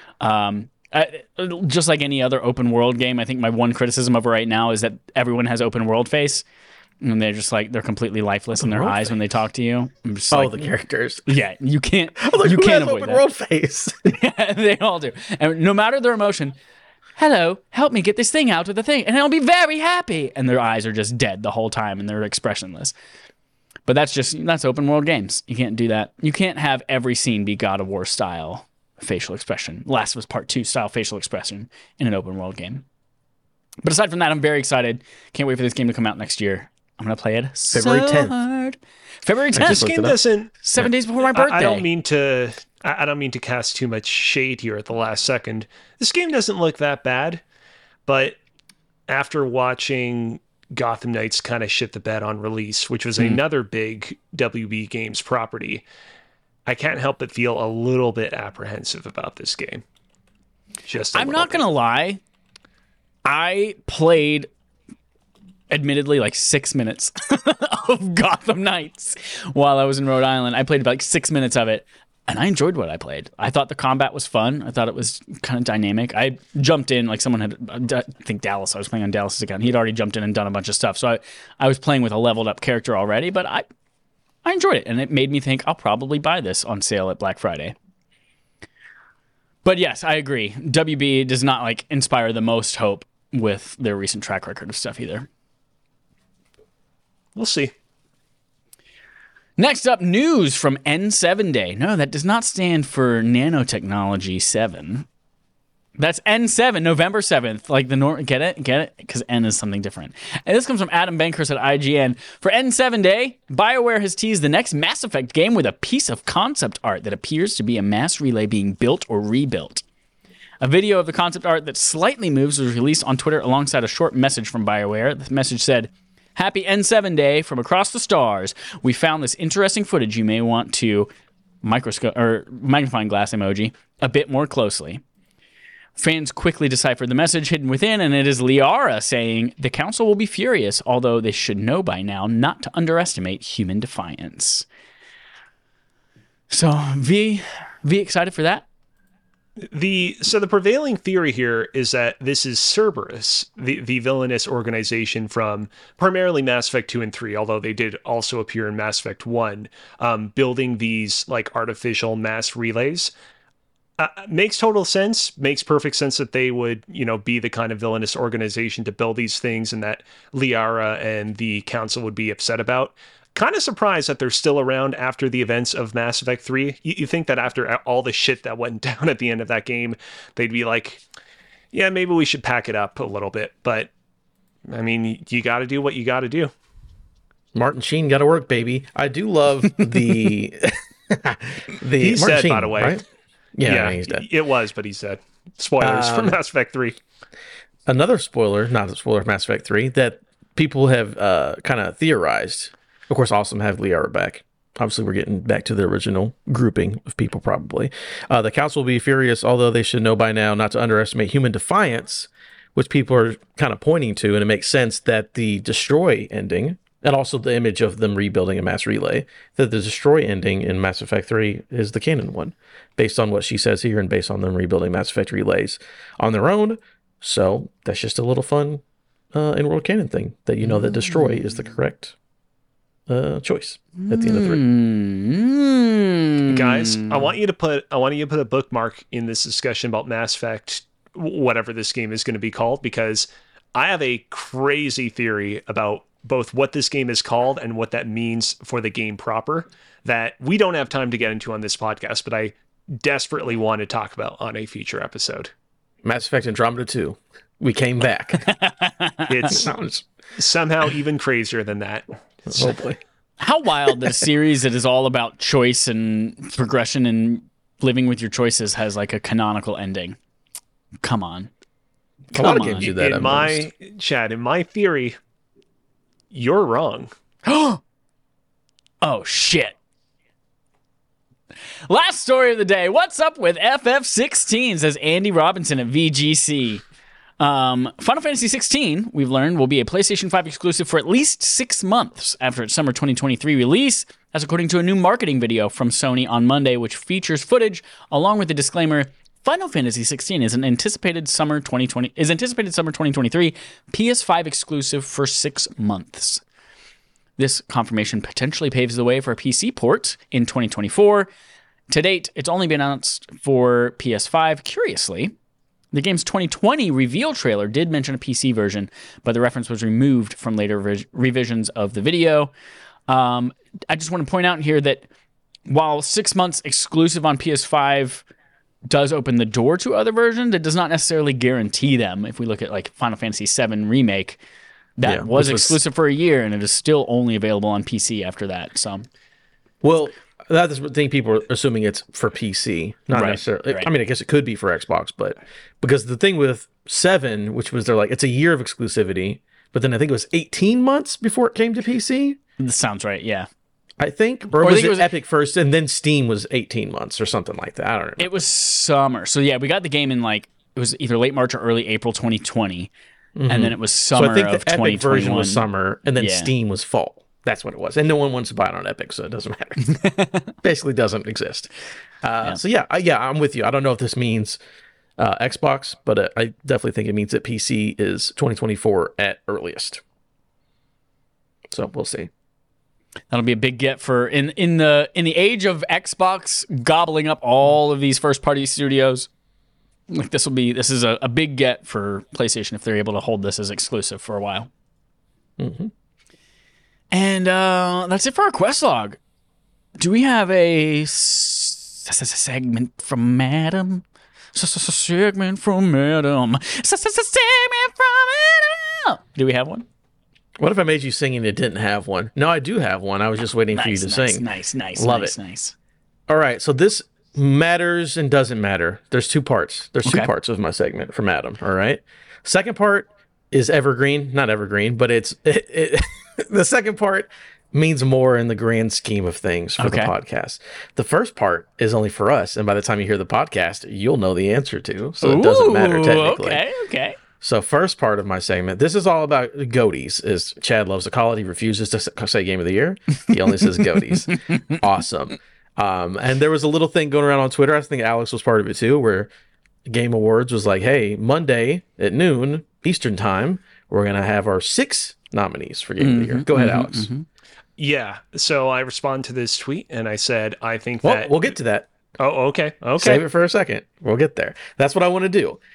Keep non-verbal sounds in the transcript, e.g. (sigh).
Um, I, just like any other open world game, I think my one criticism of it right now is that everyone has open world face, and they're just like they're completely lifeless in their eyes when they talk to you. I'm just Oh, like, the characters. (laughs) yeah, you can't (laughs) Like, you can't avoid open that. world (laughs) face. yeah, they all do, and no matter their emotion. Hello, help me get this thing out of the thing, and I'll be very happy. And their eyes are just dead the whole time, and they're expressionless. But that's just that's open world games. You can't do that. You can't have every scene be God of War style facial expression, Last of Us Part Two style facial expression in an open world game. But aside from that, I'm very excited. Can't wait for this game to come out next year. I'm gonna play it February so 10th. hard. February 10th, This game doesn't. seven days before my birthday. I, I don't mean to. I don't mean to cast too much shade here at the last second. This game doesn't look that bad, but after watching Gotham Knights kind of shit the bed on release, which was hmm. another big WB Games property, I can't help but feel a little bit apprehensive about this game. Just, i I'm not gonna lie. I played, admittedly, like six minutes (laughs) of Gotham Knights while I was in Rhode Island. I played about like six minutes of it. and I enjoyed what I played. I thought the combat was fun. I thought it was kind of dynamic. I jumped in like someone had, uh, I think Dallas. I was playing on Dallas's account. He had already jumped in and done a bunch of stuff, so I, I was playing with a leveled up character already. But I, I enjoyed it, and it made me think I'll probably buy this on sale at Black Friday. But yes, I agree. WB does not like inspire the most hope with their recent track record of stuff either. We'll see. Next up, news from N7 Day. No, that does not stand for Nanotechnology 7. That's N7, November 7th. Like the nor get it? Get it? Because N is something different. And this comes from Adam Bankhurst at IGN. For N7 Day, BioWare has teased the next Mass Effect game with a piece of concept art that appears to be a mass relay being built or rebuilt. A video of the concept art that slightly moves was released on Twitter alongside a short message from BioWare. The message said, Happy N7 Day from across the stars. We found this interesting footage you may want to microscope or magnifying glass emoji a bit more closely. Fans quickly deciphered the message hidden within, and it is Liara saying, The council will be furious, although they should know by now not to underestimate human defiance. So, V, V excited for that? The so the prevailing theory here is that this is Cerberus, the the villainous organization from primarily Mass Effect two and three, although they did also appear in Mass Effect one, um, building these like artificial mass relays. Uh, makes total sense. Makes perfect sense that they would, you know, be the kind of villainous organization to build these things, and that Liara and the council would be upset about kind of surprised that they're still around after the events of Mass Effect 3. You, you, think that after all the shit that went (laughs) down at the end of that game, they'd be like, yeah, maybe we should pack it up a little bit. But I mean, you got to do what you got to do. Martin Sheen got to work, baby. I do love the (laughs) (laughs) the he's Martin dead, Sheen, by the way. Right? Yeah, yeah he's dead. It was, but he's dead. Spoilers um, for Mass Effect 3. Another spoiler, not a spoiler of Mass Effect 3, that people have uh, kind of theorized of course, awesome have Liara back. Obviously, we're getting back to the original grouping of people, probably. Uh, the council will be furious, although they should know by now not to underestimate human defiance, which people are kind of pointing to. And it makes sense that the destroy ending, and also the image of them rebuilding a mass relay, that the destroy ending in Mass Effect 3 is the canon one, based on what she says here and based on them rebuilding Mass Effect relays on their own. So that's just a little fun uh, in world canon thing that you know that destroy is the correct uh, choice at the end of three. Mm. Guys, I want you to put I want you to put a bookmark in this discussion about Mass Effect, whatever this game is going to be called, because I have a crazy theory about both what this game is called and what that means for the game proper that we don't have time to get into on this podcast, but I desperately want to talk about on a future episode. Mass Effect Andromeda 2. We came back. (laughs) it's somehow even crazier than that. Hopefully. (laughs) How wild that a series that is all about choice and progression and living with your choices has like a canonical ending. Come on. Come a lot of games do that. In my chat, in my theory, you're wrong. (gasps) oh shit. Last story of the day. What's up with FF16? Says Andy Robinson at VGC. Um, Final Fantasy 16, we've learned, will be a PlayStation 5 exclusive for at least six months after its summer 2023 release. That's according to a new marketing video from Sony on Monday, which features footage along with the disclaimer Final Fantasy 16 is an anticipated summer 2020 is anticipated summer 2023 PS5 exclusive for six months. This confirmation potentially paves the way for a PC port in 2024. To date, it's only been announced for PS5. Curiously, the game's 2020 reveal trailer did mention a PC version, but the reference was removed from later re- revisions of the video. Um, I just want to point out here that while six months exclusive on PS5 does open the door to other versions, it does not necessarily guarantee them. If we look at like Final Fantasy VII Remake, that yeah, was exclusive was... for a year and it is still only available on PC after that. So, well, that's the thing people are assuming it's for PC, not right, necessarily. Right. I mean, I guess it could be for Xbox, but because the thing with Seven, which was they're like it's a year of exclusivity, but then I think it was 18 months before it came to PC. This sounds right, yeah. I think, or, or was, think it, was Epic first, and then Steam was 18 months or something like that. I don't know. It was summer, so yeah, we got the game in like it was either late March or early April 2020, mm-hmm. and then it was summer so I think the Epic version was summer, and then yeah. Steam was fall. That's what it was. And no one wants to buy it on Epic, so it doesn't (laughs) matter. (laughs) Basically doesn't exist. Uh, So yeah, I, yeah, I'm with you. I don't know if this means uh, Xbox, but uh, I definitely think it means that PC is 2024 at earliest. So we'll see. That'll be a big get for in in the in the age of Xbox gobbling up all of these first party studios. Like this will be this is a, a big get for PlayStation if they're able to hold this as exclusive for a while. And uh, that's it for our quest log. Do we have a segment from Madam? Segment from Madam. Segment from Madam. Do we have one? What if I made you sing and it didn't have one? No, I do have one. I was just waiting for you to nice, sing. nice, nice, Love nice, it. nice. All right, so this matters and doesn't matter. There's two parts. There's two parts of my segment from Adam. All right. Second part is evergreen, not evergreen, but it's (laughs) it, it, (laughs) the second part means more in the grand scheme of things for the podcast. The first part is only for us, and by the time you hear the podcast, you'll know the answer to. So it doesn't matter Ooh, technically. Okay, okay. So first part of my segment, this is all about goaties. Is Chad loves to call it. He refuses to say game of the year. He only says goaties. (laughs) awesome. Um, and there was a little thing going around on Twitter. I think Alex was part of it too, where Game Awards was like, "Hey, Monday at noon Eastern time, we're gonna have our six nominees for game of the year." Go ahead, mm-hmm, Alex. Mm-hmm. Yeah. So I respond to this tweet and I said, I think Well, that. we'll get to that. oh, okay. Okay. Save it for a second. We'll get there. That's what I want to do.